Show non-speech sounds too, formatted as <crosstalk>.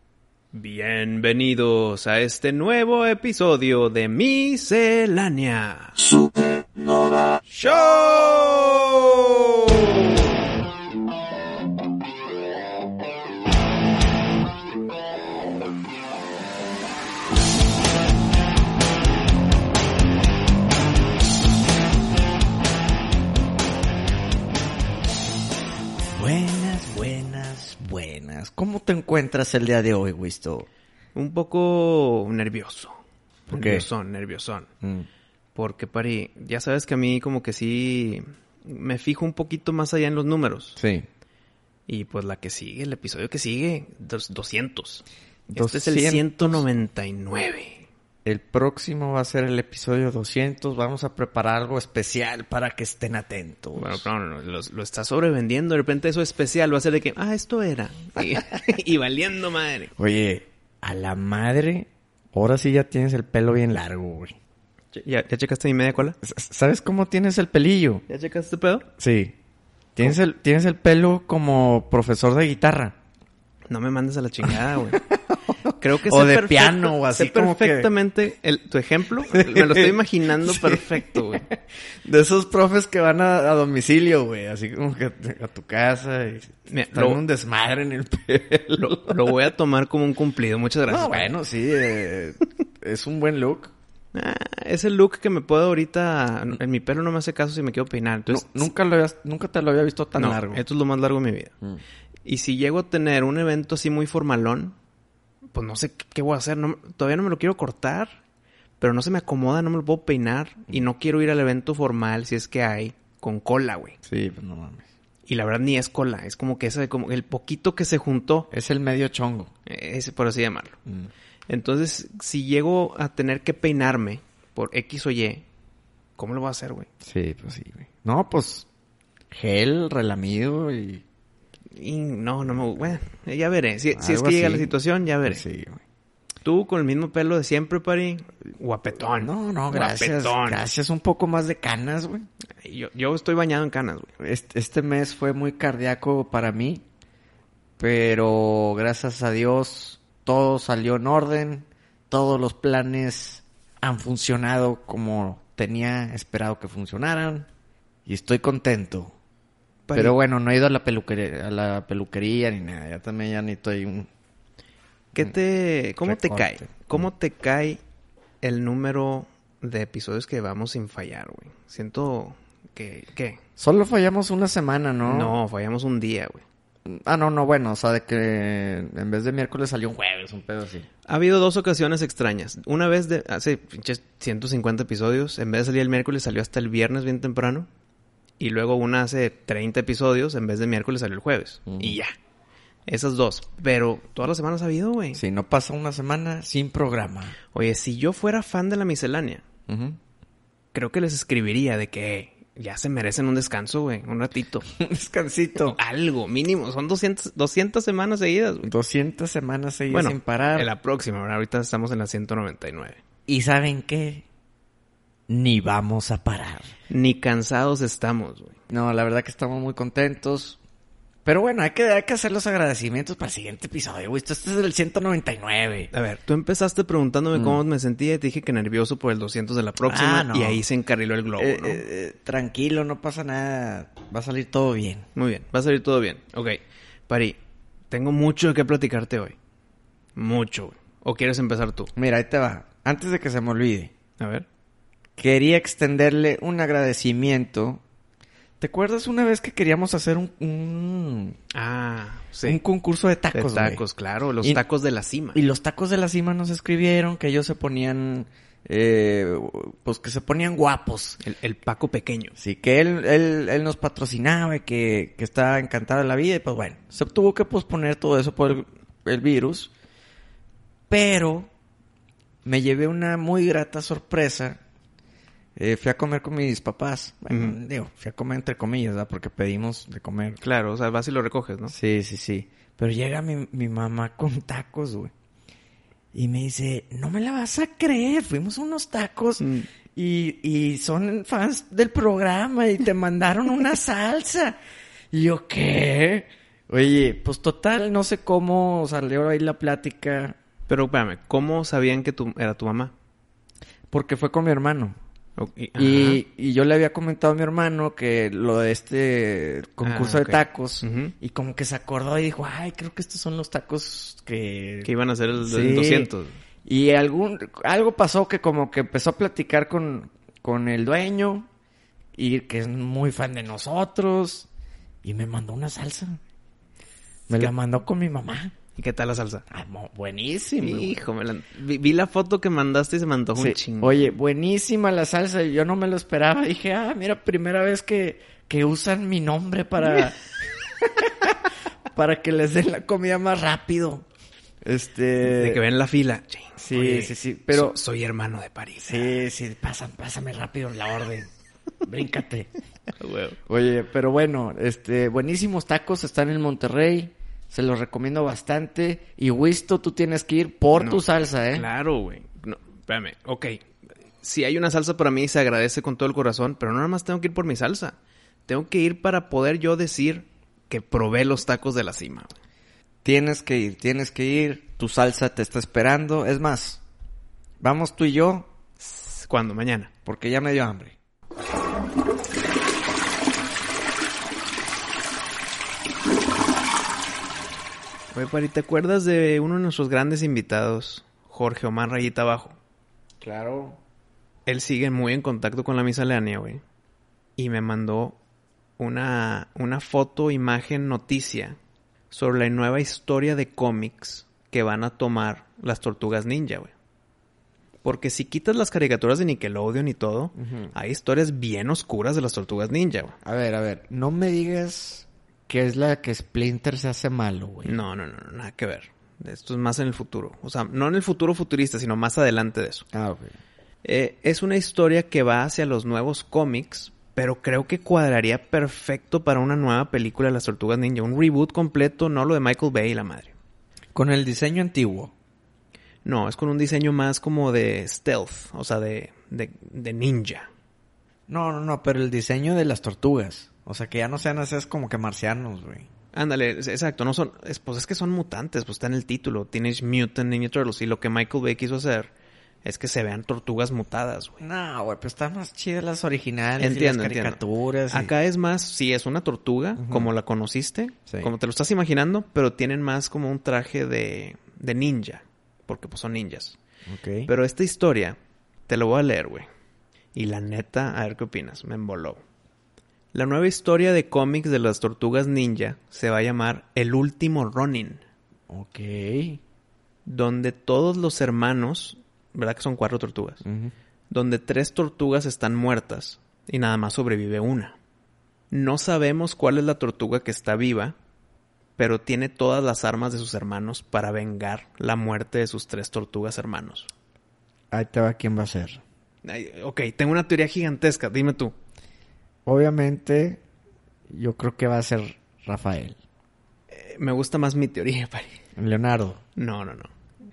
Bienvenidos a este nuevo episodio de Miscelánea Supernova. Show. Buenas, buenas, buenas. ¿Cómo te encuentras el día de hoy, Wisto? Un poco nervioso. ¿Por qué? nerviosón, nerviosón. Mm, Porque, Pari, ya sabes que a mí como que sí me fijo un poquito más allá en los números. Sí. Y pues la que sigue, el episodio que sigue, dos- 200. Este es 200. el 199. El próximo va a ser el episodio 200. Vamos a preparar algo especial para que estén atentos. Bueno, pero no, no, lo, lo está sobrevendiendo. De repente eso especial va a ser de que, ah, esto era. Y, y <laughs> valiendo madre. Oye, a la madre, ahora sí ya tienes el pelo bien largo, güey. ¿Ya, ya checaste mi media cola? S- ¿Sabes cómo tienes el pelillo? ¿Ya checaste pedo? Sí. Tienes el, tienes el pelo como profesor de guitarra. No me mandes a la chingada, <laughs> güey. Creo que O sé de piano, o así sé como que- perfectamente el- tu ejemplo. Me lo estoy <laughs> imaginando perfecto, güey. De esos profes que van a, a domicilio, güey. Así como que a tu casa y Mira, traen lo- un desmadre en el pelo. Lo, lo voy a tomar como un cumplido. Muchas gracias. No, bueno, sí. <laughs> eh, es un buen look. Ah, ese look que me puedo ahorita... En mi pelo no me hace caso si me quiero peinar. Entonces, Nu- nunca, lo habías- nunca te lo había visto tan no, largo. Esto es lo más largo de mi vida. Mm. Y si llego a tener un evento así muy formalón, pues no sé qué, qué voy a hacer. No- todavía no me lo quiero cortar, pero no se me acomoda, no me lo puedo peinar. Y no quiero ir al evento formal si es que hay con cola, güey. Sí, pues no mames. Y la verdad ni es cola, es como que ese, como el poquito que se juntó, Es el medio chongo. eh, ese por así llamarlo. Mm. Entonces, si llego a tener que peinarme por X o Y, ¿cómo lo voy a hacer, güey? Sí, pues sí, güey. No, pues gel, relamido y... Y no, no me gu- Bueno, eh, ya veré. Si, si es Algo que llega así. la situación, ya veré. pues Sí, güey. Tú con el mismo pelo de siempre, Pari. Guapetón. No, no, gracias. Guapetón. Gracias. Un poco más de canas, güey. Yo, yo estoy bañado en canas, güey. Este, este mes fue muy cardíaco para mí, pero gracias a Dios todo salió en orden, todos los planes han funcionado como tenía esperado que funcionaran y estoy contento. Pari, Pero bueno, no he ido a la peluquería, a la peluquería ni nada, ya también ya ni estoy un- ¿qué te, ¿cómo te cae? mm, Recorte. ¿Cómo te cae el número de episodios que vamos sin fallar, güey? Siento que... ¿Qué? Solo fallamos una semana, ¿no? No, fallamos un día, güey. Ah, no, no, bueno, o sea, de que en vez de miércoles salió un jueves, un pedo así. Ha habido dos ocasiones extrañas. Una vez de hace pinches 150 episodios, en vez de salir el miércoles salió hasta el viernes bien temprano. Y luego una hace 30 episodios, en vez de miércoles salió el jueves. Ujú. Y ya. Esas dos. Pero todas las semanas ha habido, güey. Si no pasa una semana sin programa. Oye, si yo fuera fan de la miscelánea, Ujú. creo que les escribiría de que "Eh, ya se merecen un descanso, güey. Un ratito. <laughs> Un descansito. <laughs> Algo, mínimo. Son 200, 200 semanas seguidas, güey. 200 semanas seguidas Bueno, sin parar. en la próxima, ¿verdad? Ahorita estamos en la 199. ¿Y saben qué? Ni vamos a parar. Ni cansados estamos, güey. No, la verdad que estamos muy contentos. Pero bueno, hay que, hay que hacer los agradecimientos para el siguiente episodio, güey. Esto, este es el 199. A ver, Mm. tú empezaste preguntándome cómo me sentía y te dije que nervioso por el 200 de la próxima Ah, no. y ahí se encarriló el globo, Eh, ¿no? eh, eh, tranquilo, no pasa nada. Va a salir todo bien. Muy bien, va a salir todo bien. Ok, Pari, tengo mucho de qué platicarte hoy. Mucho, güey. ¿O quieres empezar tú? Mira, ahí te va. Antes de que se me olvide, A ver. quería extenderle un agradecimiento. ¿Te acuerdas una vez que queríamos hacer un, un, Ah, sí. un concurso de De tacos? tacos, güey? claro, los Y- tacos de la cima. Y los tacos de la cima nos escribieron que ellos se ponían, eh, pues que se ponían guapos. El, el Paco pequeño. Sí, que él, él, él nos patrocinaba y que, que estaba encantado de la vida. Y pues bueno, se tuvo que posponer todo eso por el, el virus. Pero me llevé una muy grata sorpresa. Eh, fui a comer con mis papás. Bueno, Ujú. digo, fui a comer entre comillas, ¿verdad? Porque pedimos de comer. Claro, o sea, vas y lo recoges, ¿no? Sí, sí, sí. Pero llega mi, mi mamá con tacos, güey. Y me dice, no me la vas a creer, fuimos a unos tacos Mm. y, y son fans del programa y te <laughs> mandaron una salsa. Y yo, ¿qué? Oye, pues total, no sé cómo salió ahí la plática, Pero espérame, ¿cómo sabían que tu, era tu mamá? porque fue con mi hermano. Ok, ajá. Y, y yo le había comentado a mi hermano que lo de este concurso Ah, ok. de tacos. Ujú. Y como que se acordó y dijo, ay, creo que estos son los tacos que... que iban a hacer el, el Sí. 200. Y algún, algo pasó que como que empezó a platicar con, con el dueño. Y que es muy fan de nosotros. Y me mandó una salsa. Me ¿Qué? la mandó con mi mamá. ¿Y qué tal la salsa? Ah, mo- buenísima. güey. Hijo, me la- vi, vi la foto que mandaste y se me antojó Sí. un chingo. Oye, buenísima la salsa. Yo no me lo esperaba. Dije, ah, mira, primera vez que, que usan mi <laughs> nombre para, para que les den la comida más rápido. Este. de que ven la fila. Ching, Sí, oye, sí, sí, pero- so- soy hermano de París. <laughs> Sí, sí, pasan, pásame rápido la orden. Bríncate. Ah, huevo. Oye, pero bueno, este, buenísimos tacos están en Monterrey. Se los recomiendo bastante. Y Wisto, tú tienes que ir por No, tu salsa, ¿eh? Claro, güey. No, espérame, ok. Si hay una salsa para mí, se agradece con todo el corazón, pero no nada más tengo que ir por mi salsa. Tengo que ir para poder yo decir que probé los tacos de la cima. güey. Tienes que ir, tienes que ir. Tu salsa te está esperando. Es más, vamos tú y yo, ¿Cuándo? Mañana. porque ya me dio hambre. Oye, Pari, ¿te acuerdas de uno de nuestros grandes invitados, Jorge Omar Rayita Abajo? Claro. Él sigue muy en contacto con la miscelánea, güey. Y me mandó una, una foto, imagen, noticia sobre la nueva historia de cómics que van a tomar las tortugas ninja, güey. Porque si quitas las caricaturas de Nickelodeon y todo, Ujú. hay historias bien oscuras de las tortugas ninja, güey. A ver, a ver, no me digas que es la que Splinter se hace malo, güey. No, no, no, no, nada que ver. Esto es más en el futuro. O sea, no en el futuro futurista, sino más adelante de eso. Ah, ok. Eh, es una historia que va hacia los nuevos cómics, pero creo que cuadraría perfecto para una nueva película de las Tortugas Ninja. Un reboot completo, no lo de Michael Bay y la madre. Con el diseño antiguo. No, es con un diseño más como de stealth, o sea, de, de, de ninja. No, no, no, pero el diseño de las tortugas. O sea, que ya no sean así, es como que marcianos, güey. Ándale, es- exacto, no son, es, pues es que son mutantes, pues está en el título, Teenage Mutant Ninja Turtles, y lo que Michael Bay quiso hacer es que se vean tortugas mutadas, güey. No, güey, pero están más chidas las originales Entiendo, y las entiendo. caricaturas. y- Acá es más, si es una tortuga, Ujú. como la conociste, Sí. como te lo estás imaginando, pero tienen más como un traje de, de ninja, porque pues son ninjas. Ok. Pero esta historia, te la voy a leer, güey. Y la neta, a ver qué opinas, me emboló. La nueva historia de cómics de las tortugas ninja se va a llamar El último Ronin, Ok. donde todos los hermanos, ¿verdad que son cuatro tortugas? Ujú. donde tres tortugas están muertas y nada más sobrevive una. No sabemos cuál es la tortuga que está viva, pero tiene todas las armas de sus hermanos para vengar la muerte de sus tres tortugas hermanos. Ahí te va quién va a ser. Ay, ok, tengo una teoría gigantesca, dime tú. Obviamente, yo creo que va a ser Rafael. Eh, me gusta más mi teoría, <laughs> Pari. Leonardo. No, no, no.